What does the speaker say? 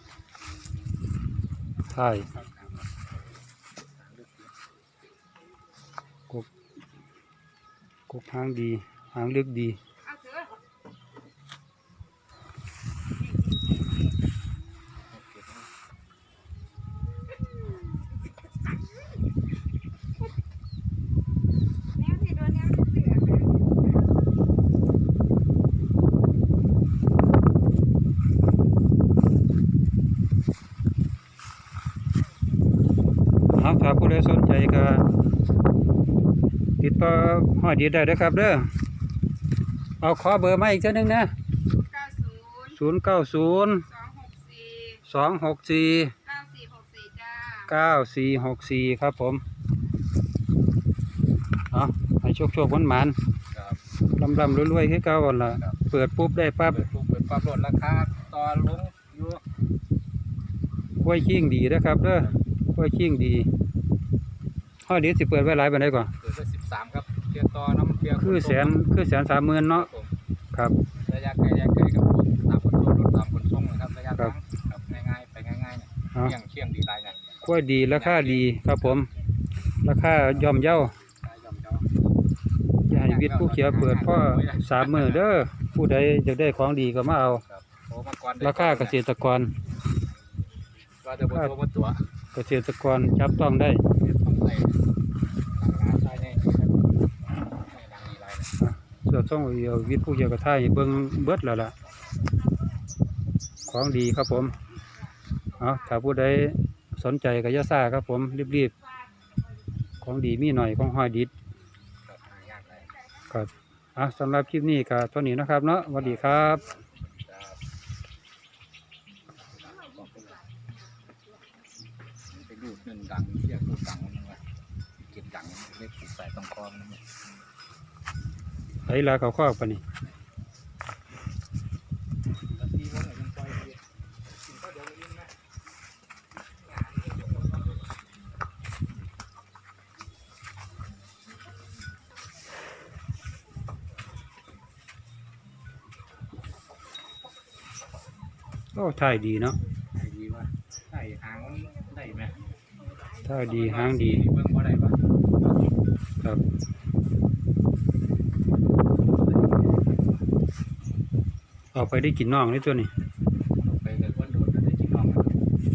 ใช่กบกบหางดีหางเลือกดีนวที่โดนแนวที่เสือค่ะ เอาถ้าผู้ ใดสนใจก็ติดต่อห้อยดีได้เด้อครับเด้อเอาขอเบอร์มาอีกเท่านึงนะศูนย์เก้าศูนย์ศูนย์เก้าศูนย์สองหกสี่สองหกสี่เก้าสี่หกสี่จ้าเก้าสี่หกสี่ครับผมเอาให้โชคโชควันหมานครับลำลำรวยๆให้เก่าก่อนละครับเปิดปุ๊บได้ปั๊บเปิดปุ๊บเปิดปั๊บลดราคาต่อลงอยู่กล้วยขิ้งดีนะครับเด้อกล้วยขิ้งดี ห้อยดีสิเปิดไว้หลายปานใดก่อนเปิดได้สิบสามครับเพียงต่อน้ำเพียงคือแสนคือแสนสามหมื่นครัเนาะบผมครับระยะไกลระยะไกลกับผมตามขนส่งรถตามขนส่งนะครับระยะครัทาบงครับง่ายๆไปง่ายๆเนี่ยเอาเชี่ยงเชี่ยงดีไรเนี่ยกล้วยดีราคาดีครับผม ราคาย่อมเย่าได้ยอมเจ้าอย่าให้วิทย์ผู้เขียวเปิดพ่อสามมือเด้อผู้ใดอยากได้ของดีก็มาเอาครับโอ้มาก่อนได้ราคาเกษตรกรว่าจะบนตัวบนตัวเกษตรกรจับต้องได้ เดี๋ยวต้องใส่หลังร้านใช่ไหมครับไม่ดังดีไร เนี่ยส่วนช่องวิววิทย์ผู้เขียวกระทายเบิ่งเบิดแล้วล่ะ ของดีครับผมเอาถ้าผู้ใดสนใจก็อย่าซ่าครับผมรีบๆ ของดีมีหน่อยของหอยดิดครับหายากเลยครับอะสำหรับคลิปนี้ก็เท่านี้นะครับเนาะสวัสดีครับไปดูดเงินดังเที่ยดูดดังมันว่าเก็บดังเล็กผูกใส่ตรงคอมันไห ลลาเขาคอกปะนี่แล้วที่ว่ามันปล่อยเดียวกินก็เดี๋ยวนี้นะโอ้ท่ายดีเนาะไอ้ดีว่าใส่หางมันได้ไหมท่ายดีหางดีเบิ่งว่าได้ปะครับ เอาไปได้กินน่องนี่ตัวนี้